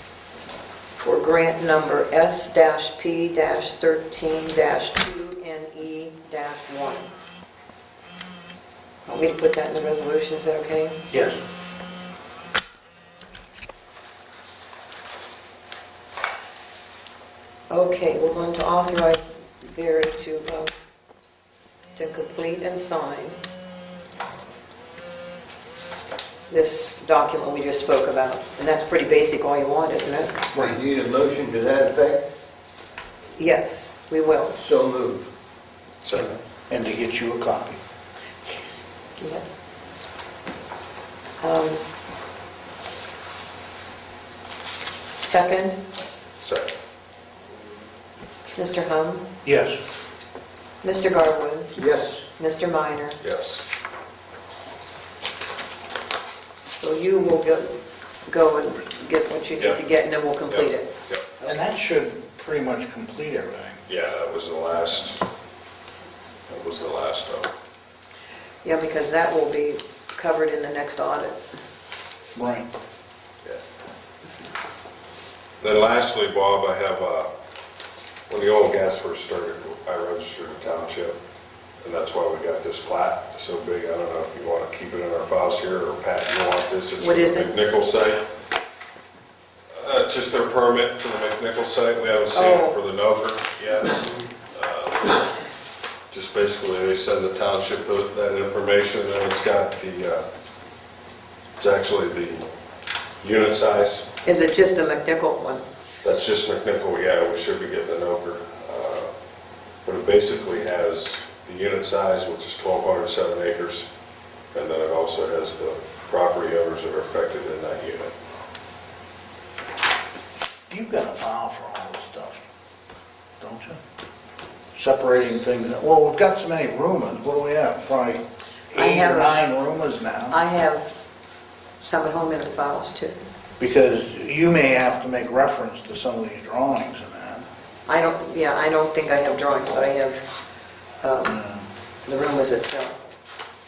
for grant number E S-P-13-2NE-1. Want me to put that in the resolution, is that okay? Yes. Okay, we're going to authorize Vera to, uh, to complete and sign this document we just spoke about. And that's pretty basic, all you want, isn't it? Well, you need a motion to that effect? Yes, we will. So moved. Second. And to get you a copy. Yeah. Um, Second, Second. Mr. Hum, Yes. Mr. Garwood, Yes. Mr. Minor. Yes. So you will go go and get what you need to Yeah. get, and then we'll complete it. Yep. And that should pretty much complete everything. Yeah, that was the last, that was the last of, Yeah, because that will be covered in the next audit. Right. yeah. Then lastly, Bob, I have, uh, when the oil and gas first started, I registered a township, and that's why we got this plat so big. I don't know if you want to keep it in our files here, or Pat, you want this? What is It's it? the McNichol site. Uh, it's just their permit for the McNichol site. We haven't seen Oh. it for the Nover yet. Uh, Just basically, they send the township tho- that information, and it's got the, uh, it's actually the unit size. Is it just the McNichol one? That's just McNichol, yeah, we should be getting an over. Uh, But it basically has the unit size, which is 1,207 acres, and then it also has the property owners that are affected in that unit. You've got a file for all this stuff, don't you? Separating things, out. well, we've got so many rumors, what do we have, probably I eight have or a- nine rumors now? I have some at home in the files too. Because you may have to make reference to some of these drawings and that. I don't, yeah, I don't think I have drawings, but I have um, Uh, the room as itself.